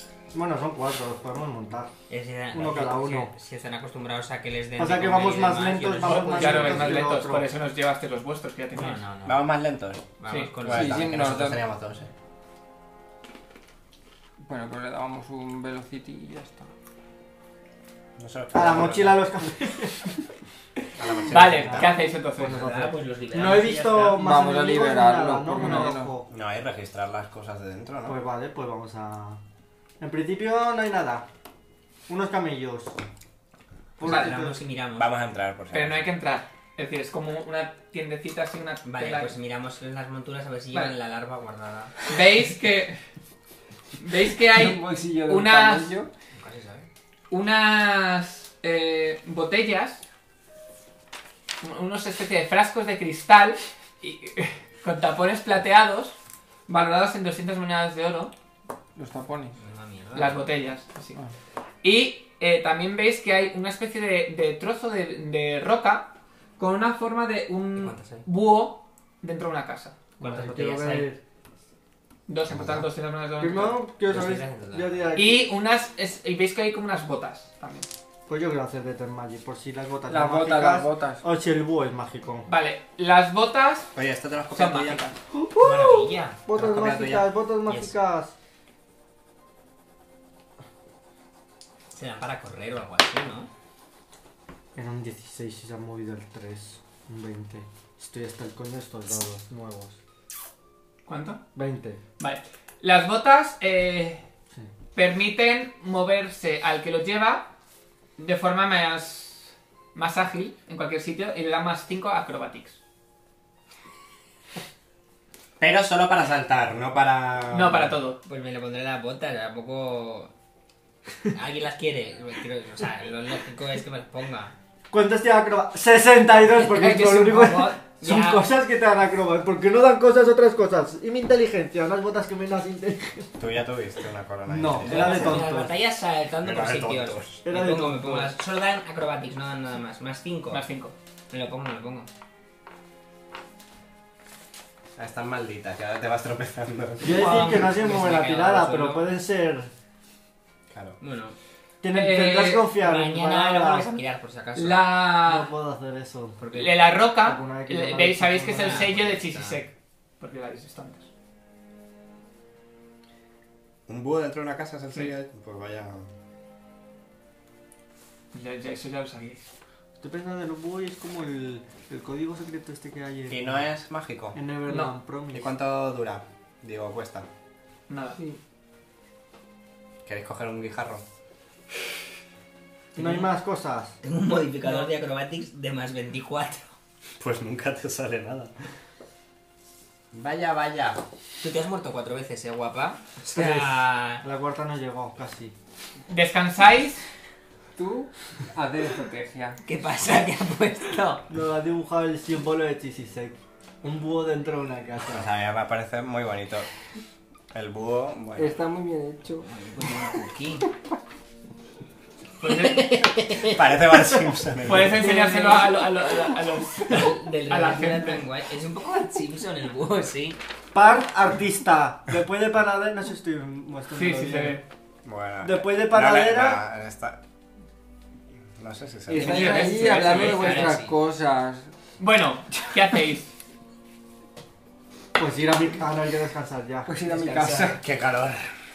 Bueno, son cuatro, los podemos montar. Es decir, Uno si- cada si- uno. Si, están acostumbrados a que les den. O sea de que comer y vamos más demás, lentos, yo no vamos sé. más Claro, vais lentos. más que lentos, otro. por eso nos llevaste los vuestros que ya No, teníais. no, no. Vamos más lentos. Vamos Sí. con Bueno, los. sí, también sí, que nosotros- nosotros teníamos dos, ¿eh? Bueno, pues le dábamos un velocity y ya está. No se los A la podemos- mochila los camellos. a la mochila. Vale, ¿qué hacéis entonces? Bueno, Ah, pues los liberamos No he y ya está. visto Vamos más a enemigos ni liberarlo, nada, ¿no? por Bueno, lo menos. ojo. No hay registrar las cosas de dentro, ¿no? Pues vale, pues vamos a... En principio no hay nada. Unos camellos. Pues Vale, entramos y miramos. Vamos a entrar, por si Pero no hay acaso. que entrar. Es decir, es como una tiendecita así, una Vale, tela. pues miramos las monturas a ver si Vale. llevan la larva guardada. Veis que. Veis que hay Un bolsillo de un unas- camello. Nunca se sabe. unas eh, botellas, un- unos especie de frascos de cristal y, con tapones plateados, valorados en 200 monedas de oro, Los tapones. Menuda mierda. las botellas. así. Ah. Y eh, también veis que hay una especie de, de trozo de, de roca con una forma de ¿Y un cuántas hay? búho dentro de una casa. ¿Cuántas Vale, botellas quiero hay? ver- Dos en total, 200 monedas de oro. en total. Primero quiero Los saber... tienes en total. yo diría- Y unas es- y veis que hay como unas botas también. Pues yo quiero hacer de Ten Magic, por si las botas Las son botas, mágicas, las botas. O si el búho es mágico. Vale, las botas Oye, esto te lo has son copiado tú ya. mágicas. Maravilla. ¡Uh! Botas Pero copia tuya. mágicas, botas mágicas. Se dan para correr o algo así, ¿no? Era un 16 y se ha movido el 3. Un 20. Estoy hasta el coño de estos dados nuevos. ¿Cuánto? 20. Vale. Las botas eh, Sí. permiten moverse al que lo lleva de forma más, más ágil en cualquier sitio y le da más 5 acrobatics. Pero solo para saltar, no Ah, para... No, para todo. Pues me le pondré las botas, tampoco. ¿Alguien las quiere? Creo- o sea, lo lógico es que me las ponga. ¿Cuántas tiene acrobat? 62, porque Es que es lo es un único. robot, Son ya. cosas que te dan acrobat. ¿Por qué no dan cosas otras cosas? Y mi inteligencia, unas botas que me das inteligencia. Tú ya tuviste una corona. No, ahí. era de Las tontos. batallas saltando Era por de sitios. tontos. Era Me de pongo, me pongo tontos. las- Solo dan acrobatics, no dan nada más. Más 5. Más 5. Me lo pongo, me lo pongo. Ah, Están malditas, ya te vas tropezando. Quiero decir que no se Me mueve la está quedando tirada, solo. pero pueden ser. Claro. Bueno, Tienen, Eh, tendrás que confiar en mi mañana lo palabra. vuelves a mirar por si acaso. No La, puedo hacer eso. Porque la, la roca, Alguna vez que le- yo veis, la- sabéis que es el Ah, sello de está. Chisisek. Porque la habéis visto antes. Un búho dentro de una casa es el sello de... Pues vaya... Ya- ya- eso ya lo sabíais. Estoy pensando en un búho y es como el, el código secreto este que hay en, Y no es mágico. en Neverland ¿Y Promise. cuánto dura? Digo, cuesta. Nada. ¿Queréis coger un guijarro? No hay más cosas. Tengo un modificador de acrobatics de más 24. Pues nunca te sale nada. Vaya, vaya. Tú te has muerto cuatro veces, eh, guapa. O sea. La cuarta no llegó, casi. Descansáis. Tú haces estrategia. ¿Qué pasa? ¿Qué ha puesto? Nos ha dibujado el símbolo de Chisisek. Un búho dentro de una O casa. sea, me parece muy bonito. El búho, bueno. Está muy bien hecho. Pues un cookie. Puedes, Este- Parece Bart Simpson. el puedes búho. enseñárselo a, lo- a lo- a lo- a los. Del A la reloj era gente. tan guay. Es un poco Bart Simpson el búho, sí. Par artista. Después de panadera, no sé si estoy mostrando. Sí, sí, bien. se ve. Bueno. Después de No le- panadera- no, está- No sé si se ve. Estáis Sí, sí, sí, ahí hablando ¿eh? sí, de sí, vuestras sí. cosas. Bueno, ¿qué hacéis? Pues ir a mi. Ah, no, hay que descansar ya. Pues ir a mi casa. Qué calor.